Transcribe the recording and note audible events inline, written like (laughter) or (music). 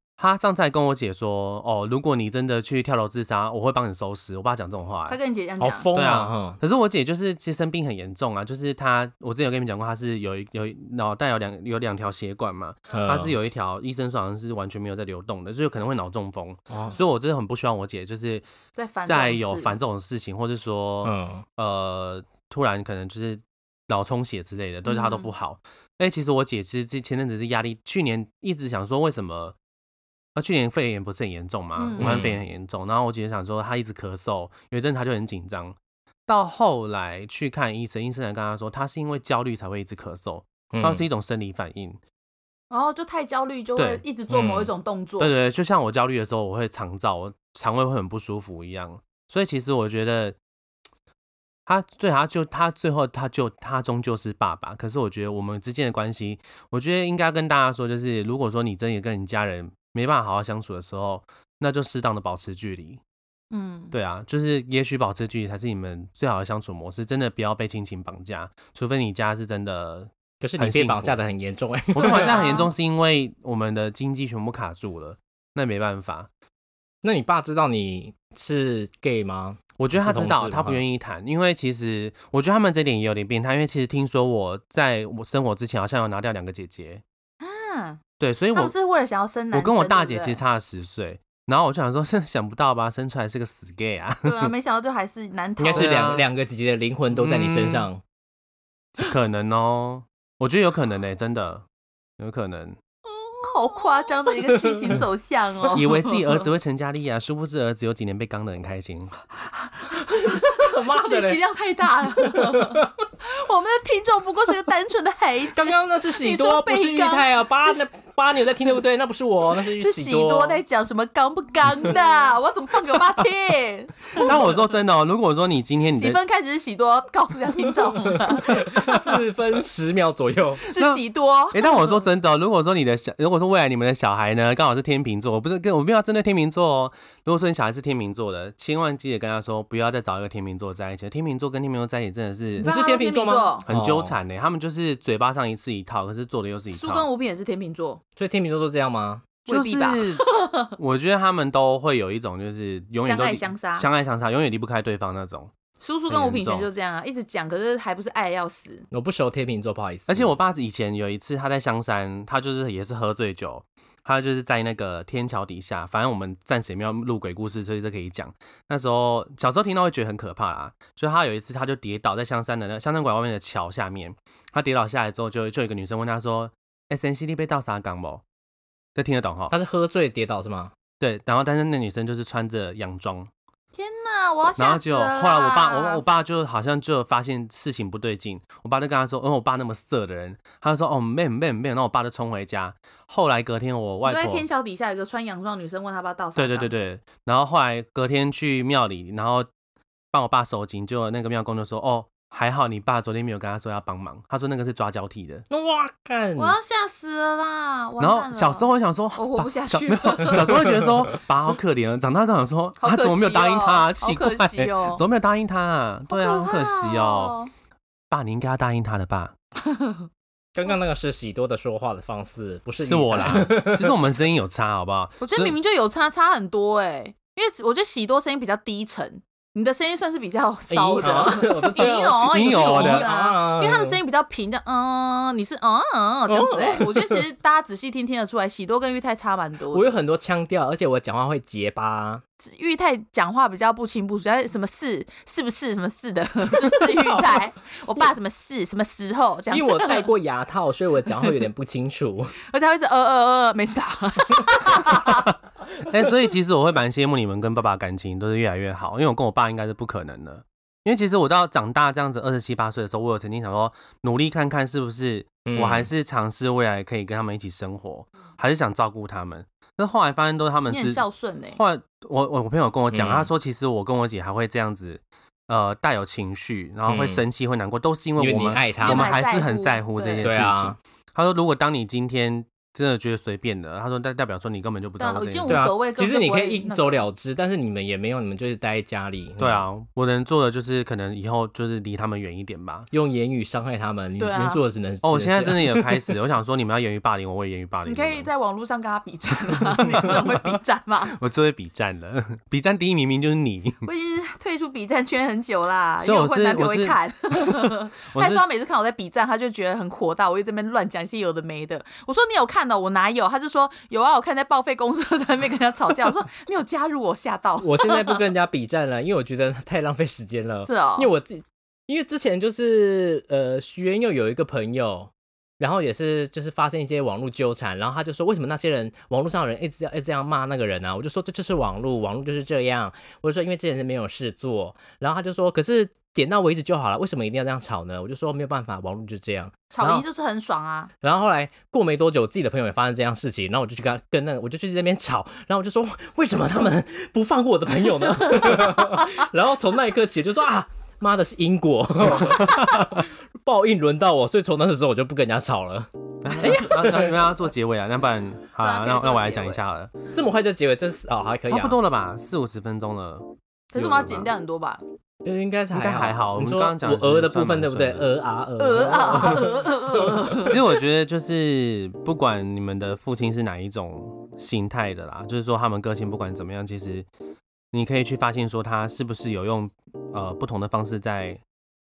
他上次还跟我姐说，哦，如果你真的去跳楼自杀，我会帮你收尸。我爸讲这种话、他跟你姐这样好讲，疯对啊！啊哈可是我姐就是其实生病很严重啊，就是她，我之前有跟你们讲过，她是有一有一脑袋有两有两条血管嘛，她嗯是，有一条医生说好像是完全没有在流动的，就是可能会脑中风，嗯所以我真的很不希望我姐就是在烦这种再有事烦这种事情，或是说嗯，呃突然可能就是脑充血之类的，对她都不嗯好。哎，其实我姐其实之前阵子是压力，去年一直想说为什么。啊，去年肺炎不是很严重嘛嗯，武汉肺炎很严重，然后我姐想说她一直咳嗽，有一阵子她就很紧张，到后来去看医生，医生才跟她说她是因为焦虑才会一直咳嗽，嗯它是一种生理反应。然后就太焦虑，就会对一直做某一嗯种动作。对对对，就像我焦虑的时候，我会肠燥，我肠胃会很不舒服一样。所以其实我觉得，他对他就他最后他就他终究是爸爸。可是我觉得我们之间的关系，我觉得应该跟大家说，就是如果说你真的跟你家人没办法好好相处的时候，那就适当的保持距离。嗯，对啊，就是也许保持距离才是你们最好的相处模式。真的不要被亲情绑架，除非你家是真的可是你很被幸绑架福的很严重哎、 (laughs) 我们绑架很严啊重，是因为我们的经济全部卡住了，那没办法。 (laughs) 那你爸知道你是 gay 吗？我觉得他是知同道，志他不吗愿意谈，因为其实我觉得他们这点也有点变态，因为其实听说我在我生我之前好像有拿掉两个姐姐，啊，对，所以他我们是为了想要生男我生。跟我大姐对不其对实差了十岁，然后我就想说， (laughs) 是想不到吧，生出来是个死 gay 啊， (laughs) 对啊，没想到就还是难逃的。应该是对啊嗯两两个姐姐的灵魂都在你身上。可能哦，我觉得有可能呢、欸哦真的有可能，。好夸张的一个剧情走向哦 (laughs) 以为自己儿子会成家立业、啊，殊不知儿子有几年被刚的很 (laughs) 开心。 (laughs) 妈讯息！量太大 (laughs) 了， (laughs) 我们的听众不过是个单纯的孩子。刚刚那是喜多，说不是被玉刚泰啊！八那八你有在听对不对？那不是我，那是是喜喜多在讲什么刚不刚的， (laughs) 我要怎么放给我爸听？但我说真的哦，如果说你今天你几的分开始是喜多，告诉一下听众 (laughs) 啊四分十秒左右。是喜多 (laughs) 哎、。但我说真的哦、如果说你的小，如果说未来你们的小孩呢，刚好是天秤座，我不是跟我没有要针对天秤座哦。如果说你小孩是天秤座的，千万记得跟他说，不要再找一个天秤座在一起了。天秤座跟天秤座在一起真的是你是天秤座吗？嗯很纠缠欸呢，他们就是嘴巴上一次一套，可是做的又是一苏跟套。吴品也是天秤座，所以天秤座都这样吗？未就必是吧？我觉得他们都会有一种就是永远都相爱离相杀相爱相杀，永远离不开对方那种。苏苏跟吴品璇就这样啊，一直讲，可是还不是爱得要死。我不熟天秤座，不好意思。而且我爸以前有一次他在香山，他就是也是喝醉酒，他就是在那个天桥底下，反正我们暂时也没有录鬼故事，所以这可以讲。那时候小时候听到会觉得很可怕啦，所以他有一次他就跌倒在香山的那香山拐外面的桥下面，他跌倒下来之后就，就有一个女生问他说：“S 哎 N C D 被盗啥港不？”这听得懂哈？他是喝醉跌倒是吗？对，然后但是那女生就是穿着洋装，天哪，我要然吓后死就了后啦！来我爸我我爸就好像就发现事情不对劲，我爸就跟他说，因嗯为我爸那么色的人，他就说哦没有没有没有，然后我爸就冲回家。后来隔天我外你说在婆天桥底下有一个穿洋装的女生问他爸到对对对对，然后后来隔天去庙里，然后帮我爸收金，就那个庙公就说哦还好你爸昨天没有跟他说要帮忙，他说那个是抓交替的。哇干！我要吓死了啦！完然后蛋了小时候我想说，我活爸不下小去没了有，小时候会觉得 (laughs) 说爸好可怜哦，长大之后想说好他可怎么没有惜答应哦他啊，好奇可怪，惜哦怎么没有答应他啊？对啊，好好可可怕惜哦。。爸，你应该要答应他的吧？刚刚那个是喜多的说话的方式，不是啊是我啦。啦。 (laughs) 其实我们声音有差，好不好？ (laughs) 我觉得所以明明就有差差很多哎、因为我觉得喜多声音比较低沉，你的声音算是比较 (laughs) 骚咦 (laughs) 啊的，我哎哦的你 (laughs) 对有啊你有有的啊，因为他的声音比较平的，嗯，你是嗯嗯这样子哦哎、我觉得其实大家仔细听听得出来，喜多跟玉泰差蛮多的。我有很多腔调，而且我讲话会结巴。玉泰讲话比较不清不楚，他什么是是不是什么是 (laughs) 的，就是玉泰。我爸什么是什么时候这样， (laughs) 因为我戴过牙套，所以我讲话有点不清 (laughs) 楚。而且他会一直呃呃呃没啥。哎、所以其实我会蛮羡慕你们跟爸爸感情都是越来越好，因为我跟我爸应该是不可能的。因为其实我到长大这样子二十七八岁的时候，我有曾经想说，努力看看是不是嗯我还是尝试未来可以跟他们一起生活，还是想照顾他们。但是后来发现都是他们你自很孝顺哎、后来我我我朋友跟我讲，嗯他说其实我跟我姐还会这样子，呃，带有情绪，然后会嗯生气、会难过，都是因因为为我你们爱他我们因为还还是在很乎在乎这对件事对情啊。他说，如果当你今天真的觉得随便的，他说代代表说你根本就不知道对啊这件已经 (laughs) 无事对啊所谓，其根实本你不可会以一那个走了之，但是你们也没有，你们就是待在家里。对，啊，我能做的就是可能以后就是离他们远一点吧。用言语伤害他们，你对啊能做的只能哦，我现在只真能 (laughs) 的也开始，我想说你们要言语霸凌我，我也言语霸凌你们。可以在网络上跟他比战啊， (laughs) 你不是很会比战 (laughs) 吗？我最会比战了， (laughs) 比战第一名明明就 (laughs) 是你。我已经退出比战圈很久啦，因所以为我我男是朋友我会是看。 (laughs) (laughs) 我他是说他每次看我在比战，他就觉得很火大，我一直在那边乱讲一些有的没的。我说你有看到、我哪有？他就说有啊，我看在报废公社在那边跟他吵架。我说你有加入我，吓 (laughs) 到。 (laughs) 我现在不跟人家比战了，因为我觉得太浪费时间了。是哦因为我自己，因为之前就是呃，许渊佑有一个朋友，然后也是就是发生一些网络纠缠，然后他就说为什么那些人网络上的人一直要一直这样骂那个人啊？我就说这就是网络，网络就是这样。我就说因为这些人没有事做，然后他就说可是点到为止就好了，为什么一定要这样吵呢？我就说没有办法，网络就这样。吵赢就是很爽啊！然后后来过没多久，自己的朋友也发生这样事情，然后我就去跟他跟那个，我就去那边吵，然后我就说为什么他们不放过我的朋友呢？ (laughs) 然后从那一刻起就说啊，妈的是因果， (laughs) 报应轮到我，所以从那时候我就不跟人家吵了。哎那那你们要做结尾啊？那不然好啦，对啊可以那做那我来结尾讲一下好了，这么快就结尾，真是哦还可以、啊，差不多了吧，四五十分钟了。可是我们要剪掉很多吧？呃应该是应该还好我你们说刚刚讲的我鹅的是算部分蛮对不对？顺鹅啊鹅，呃啊呃呃 (laughs) 呃，其实我觉得就是不管你们的父亲是哪一种形态的啦，就是说他们个性不管怎么样，其实你可以去发现说他是不是有用呃不同的方式在